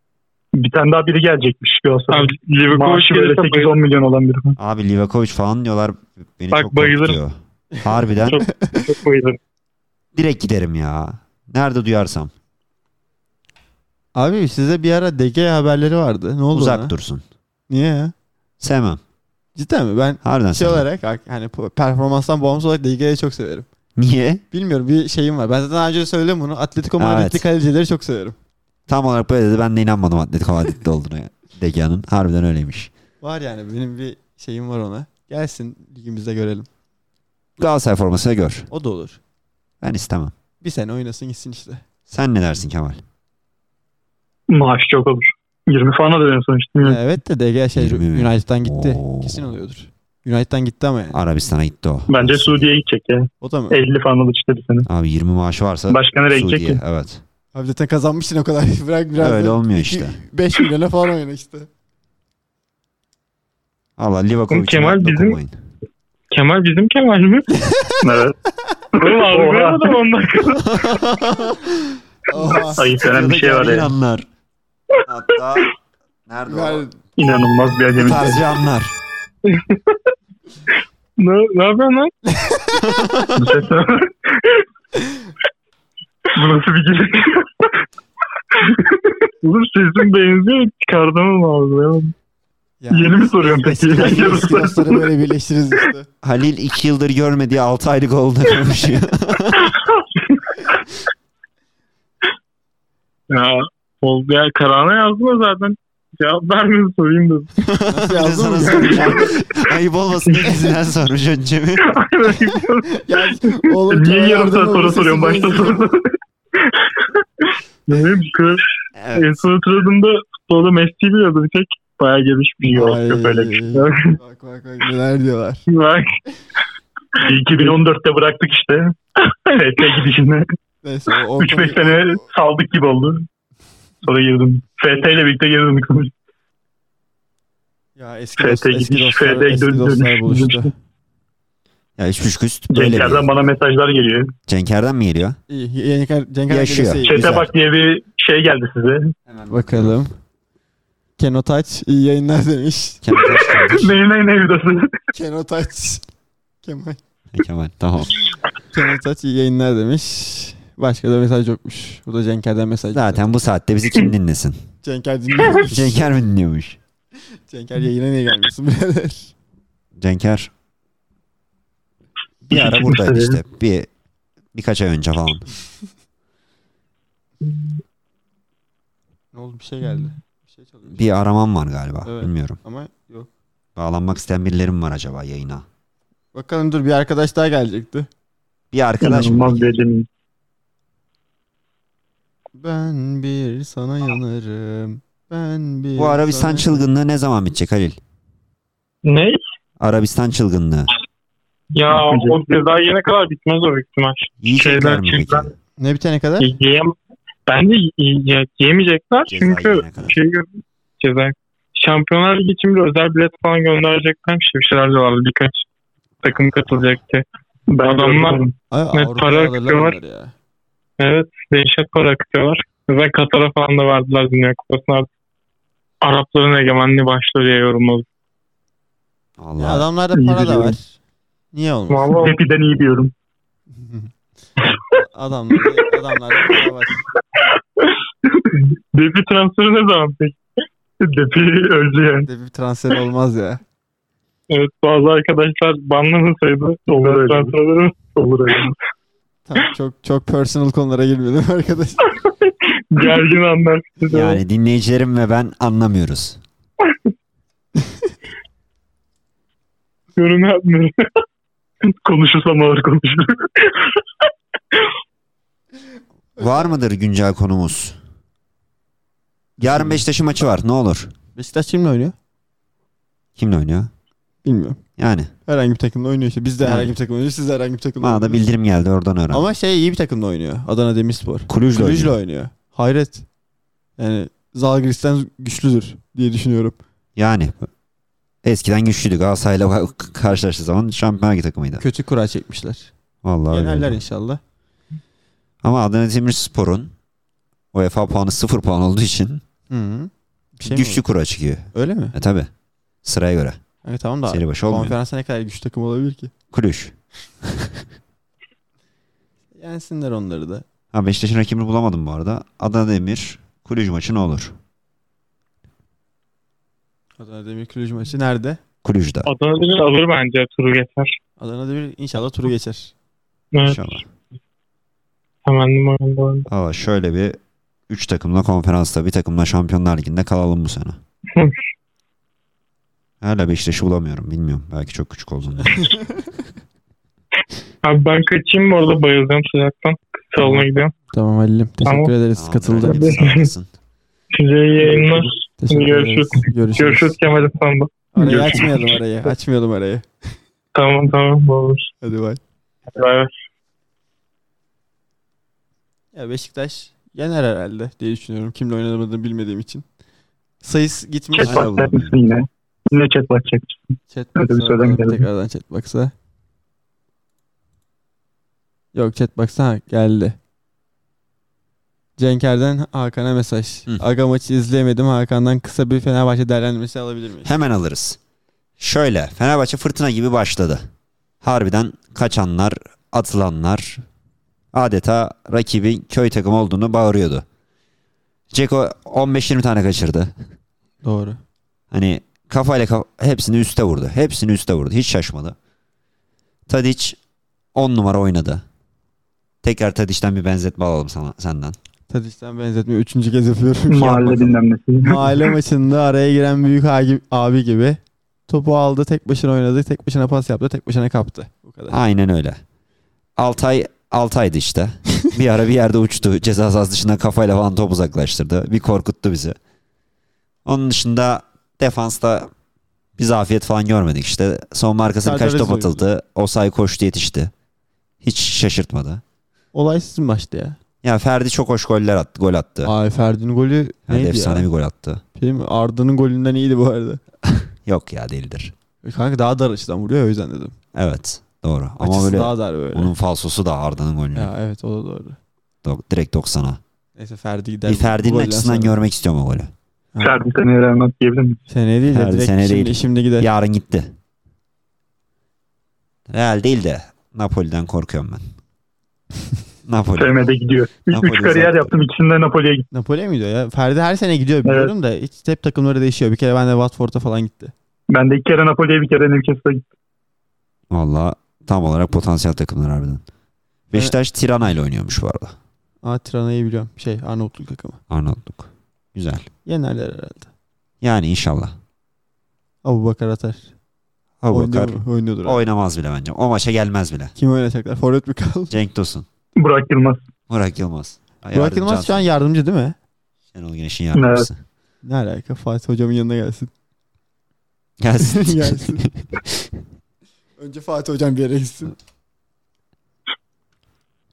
Bir tane daha biri gelecekmiş Galatasaray. Abi Livakovic Maaşı böyle gelirse 8-10 bayılırım. milyon olan biri. Abi Livakovic falan diyorlar. Beni Bak, çok bayılırım. korkutuyor. Harbiden Çok- Çok bayılırım. direkt giderim ya. Nerede duyarsam. Abi size bir ara DG haberleri vardı. Ne oldu Uzak ona? dursun. Niye ya? Sevmem. Cidden mi? Ben Harbiden şey sevmem. olarak hani performanstan bağımsız olarak DG'yi çok severim. Niye? Bilmiyorum bir şeyim var. Ben zaten daha önce de söyledim bunu. Atletico Evet. Madrid'li kalecileri çok severim. Tam olarak böyle dedi. Ben de inanmadım Atletico Madrid'de olduğunu. Degia'nın. Harbiden öyleymiş. Var yani benim bir şeyim var ona. Gelsin ligimizde görelim. Galatasaray formasını gör. O da olur. Ben istemem. Bir sene oynasın gitsin işte. Sen ne dersin Kemal? Maaş çok olur. 20 falan ödeniyor sonuçta. Ya evet de DG şey 20 mi? United'dan gitti. Oo. Kesin oluyordur. United'dan gitti ama yani. Arabistan'a gitti o. Bence Nasıl? Suudi'ye gidecek ya. O da mı? 50 falan olur işte bir sene. Abi 20 maaşı varsa Başka nereye Suudi'ye. gidecek ki? Evet. Abi zaten kazanmışsın o kadar. Bırak biraz. Öyle olmuyor işte. 5 milyona falan oyna işte. Allah Livakovic'e Kemal dokunmayın. bizim- Kemal bizim Kemal mi? Evet. Oğlum algılayamadım ondan kadar. Oha. Ayıp denen bir şey var ya. İnanlar. Hatta nerede o? Ver- İnanılmaz bir acemi. Tarzı anlar. Ne, ne yapıyorsun lan? Bu ses ne? şey Bu nasıl bir giriş? Oğlum sesim benziyor. Çıkardım ama algılayamadım. Ya. Yeni mi soruyorum peki? Eski- eski dostları böyle birleştiririz işte. Halil 2 yıldır görmediği 6 aylık oğluna konuşuyor. Ya oldu ya Karan'a yazdım da zaten. Cevap vermiyor sorayım da. Nasıl Ben yazdın sana mı? soracağım. Ayıp olmasın diye yüzünden sormuş önce mi? Ya, oğlum, şey Niye Kemal yarım saat Erdoğan'ın sonra sesi soruyorum başta benziyor. sonra? Benim kız Evet. en son hatırladığımda futbolda Messi biliyordu bir tek. Bayağı gelişmiş. Ay. Yok yok öyle bir şey. Bak bak bak neler diyorlar. Bak. 2014'te bıraktık işte. Evet gidişinde. Neyse o, o 3-5 konuyu- sene saldık gibi oldu. Sonra girdim. FT ile birlikte girdim. Ya eski, FT dost, eski gidiş, dostlar, FT eski dönüş, dostlar dönüş, buluştu. dönüş. Ya üç buçuk üst böyle Cenk Erden geliyor. bana mesajlar geliyor. Cenk Erden mi geliyor? İyi, Yengar, Cengar Yaşıyor. Yaşıyor. Çete Güzel. bak diye bir şey geldi size. Bakalım. Kenotaç iyi yayınlar demiş. Kemal hoş geldin. Neyin neyin evdası? Kenotaç. Kemal. Kemal tamam. Kenotaç iyi yayınlar demiş. Başka da mesaj yokmuş. Bu da Cenker'den mesaj. Zaten bu saatte bizi kim dinlesin? Cenker dinliyormuş. Cenker mi dinliyormuş? Cenker yayına niye gelmiyorsun birader? Cenker bir ara buradaydı işte. Bir birkaç ay önce falan. Ne oldu bir şey geldi. Bir şey çalıyor. Bir aramam var galiba. Evet. Bilmiyorum. Ama yok. Bağlanmak isteyen birileri mi var acaba yayına? Bakalım dur bir arkadaş daha gelecekti. Bir arkadaş mı? İnanılmaz bir acemi. Ben bir sana yanarım. Ben bir Bu Arabistan çılgınlığı ne zaman bitecek Halil? Ne? Arabistan çılgınlığı. Ya o ceza yene kadar bitmez o büyük ihtimal. Yiyecekler Şeyler, mi peki? çiftler. Ne bitene kadar? Yiyem, bence ye- yemeyecekler Ceza çünkü yiyene kadar. şey ceza. Şampiyonlar Ligi için bir özel bilet falan gönderecekler işte bir şeyler diyorlardı birkaç takım katılacaktı. Ben Adamlar- gördüm. Ay, Evet, Avrupa'ya para alırlar akıtıyorlar. onları ya. Evet dehşet para akıtıyorlar. Özel Katar'a falan da verdiler Dünya Kupası'na artık. Arapların egemenliği başlıyor diye yorumladım. Ya Allah. adamlarda İyi para da biliyorum. var. Niye olmaz? Vallahi Hepiden iyi diyorum. adamlarda, adamlarda para var. Depi transferi ne zaman peki? Depi öldü yani. De bir transfer olmaz ya. Evet bazı arkadaşlar banlamasaydı Olur öyle. transferleri Olur öyle. Tamam, çok çok personal konulara girmedim arkadaş. gergin anlar. Yani dinleyicilerim ve ben anlamıyoruz. Yorum yapmıyorum. Konuşursam ağır konuşurum. Var mıdır güncel konumuz? Hmm. Yarın Beşiktaş'ın maçı var. Ne olur? Beşiktaş kimle oynuyor? Kimle oynuyor? Bilmiyorum. Yani Herhangi bir takımla oynuyor işte. Biz de Yani. herhangi bir takımla oynuyoruz. Siz de herhangi bir takımla bana da oynuyorsunuz. bildirim geldi oradan öğrendim. Ama şey iyi bir takımla oynuyor. Adana Demirspor. Kulüj'le Kulüj'le oynuyor. oynuyor. Hayret. Yani Zalgiris'ten güçlüdür diye düşünüyorum. Yani eskiden güçlüydü. Galatasaray'la ka- karşılaştığı zaman şampiyon ligi takımıydı. Kötü kura çekmişler. Vallahi öyle Yenerler oldu. inşallah. Ama Adana Demirspor'un UEFA puanı 0 puan olduğu için Hı. Bir şey mi güçlü oldu? kura çıkıyor. Öyle mi? E tabi. Sıraya göre. Evet tamam da Seri başı olmuyor. konferansa ne kadar güçlü takım olabilir ki? Kulüş. Yensinler onları da. Ha Beşiktaş'ın rakibini bulamadım bu arada. Adana Demir Kulüş maçı ne olur? Adana Demir Kulüj maçı nerede? Kulüj'de. Adana Demir alır bence turu geçer. Adana Demir inşallah turu geçer. Evet. İnşallah. Temennim oyunda oynadı. Valla şöyle bir 3 takımla konferansta bir takımla Şampiyonlar Ligi'nde kalalım bu sene. Hı. Hala Beşiktaş'ı bulamıyorum. Bilmiyorum. Belki çok küçük olduğunu. Abi ben kaçayım bu arada bayılacağım sıcaktan. Salona gidiyorum. Tamam Halil'im. Teşekkür Tamam. ederiz. Katıldığın için. Sağ olasın. Size iyi yayınlar. Teşekkür Görüşürüz. ederiz. Görüşürüz. Görüşürüz Kemal İstanbul. Arayı Görüşürüz. açmayalım arayı. Açmayalım arayı. Tamam tamam olur. Hadi bay. Bay bay. Ya Beşiktaş yener herhalde diye düşünüyorum. Kimle oynamadığını bilmediğim için. Sayıs gitmiş. Chat Chat bakacak mısın yine? Yine chat bakacak mısın? Hadi bir box'a söylen bakalım. gelelim. Tekrardan chat box'a. Yok chat box'a ha, geldi. Cenker'den Hakan'a mesaj. Hı. Aga maçı izleyemedim. Hakan'dan kısa bir Fenerbahçe değerlendirmesi alabilir miyiz? Hemen alırız. Şöyle Fenerbahçe fırtına gibi başladı. Harbiden kaçanlar, atılanlar adeta rakibin köy takımı olduğunu bağırıyordu. Ceko 15-20 tane kaçırdı. Doğru. Hani kafayla kaf- hepsini üste vurdu. Hepsini üste vurdu. Hiç şaşmadı. Tadic 10 numara oynadı. Tekrar Tadic'ten bir benzetme alalım sana, senden. Tadiş'ten benzetme. Üçüncü kez yapıyorum. Mahalle dinlenmesi. Mahalle maçında araya giren büyük abi, abi gibi. Topu aldı, tek başına oynadı, tek başına pas yaptı, tek başına kaptı. Bu kadar. Aynen öyle. Altay Altay'dı işte. bir ara bir yerde uçtu. Ceza sahası dışında kafayla falan top uzaklaştırdı. Bir korkuttu bizi. Onun dışında defansta bir zafiyet falan görmedik işte. Son markasına kaç Serdar top Aziz atıldı. Osay koştu yetişti. Hiç şaşırtmadı. Olaysız mı başta ya? Ya Ferdi çok hoş goller attı. Gol attı. Ay Ferdi'nin golü Ferdi neydi efsane ya? bir gol attı. Değil mi? Arda'nın golünden iyiydi bu arada. Yok ya değildir. Kanka daha dar açıdan vuruyor ya, o yüzden dedim. Evet. Doğru. Ama Açısı böyle daha dar böyle. onun falsosu da Arda'nın golünü. Ya evet o da doğru. Do- direkt 90'a. Neyse Ferdi gider. Bir Ferdi'nin Bu golden açısından sonra. görmek istiyorum o golü. Ha. Ferdi seneye Real Madrid diyebilir miyim? Sene değil de Ferdi Şey, direkt sene şimdi, değil. şimdi gider. Yarın gitti. Real değil de Napoli'den korkuyorum ben. Napoli. FM'de gidiyor. Üç, Napoli üç kariyer zaten. yaptım. İkisinde Napoli'ye gittim. Napoli'ye mi gidiyor ya? Ferdi her sene gidiyor biliyorum da hiç hep takımları değişiyor. Bir kere ben de Watford'a falan gitti. Ben de iki kere Napoli'ye bir kere Newcastle'a gittim. Valla tam olarak potansiyel takımlar harbiden. Beşiktaş Tirana ile oynuyormuş bu arada. Aa Tirana'yı biliyorum. Şey Arnavutluk takımı. Arnavutluk. Güzel. Yenerler herhalde. Yani inşallah. Abu Bakar atar. Abu Oynuyor Bakar mu? Oynuyordur. herhalde. oynamaz bile bence. O maça gelmez bile. Kim oynayacaklar? Forvet mi kaldı? Cenk Tosun. Burak Yılmaz. Burak Yılmaz. Burak Yılmaz şu an yardımcı değil mi? Şenol Güneş'in yardımcısı. Ne alaka? Fatih hocamın yanına gelsin. Gelsin. Gelsin. Önce Fatih hocam bir yere gitsin.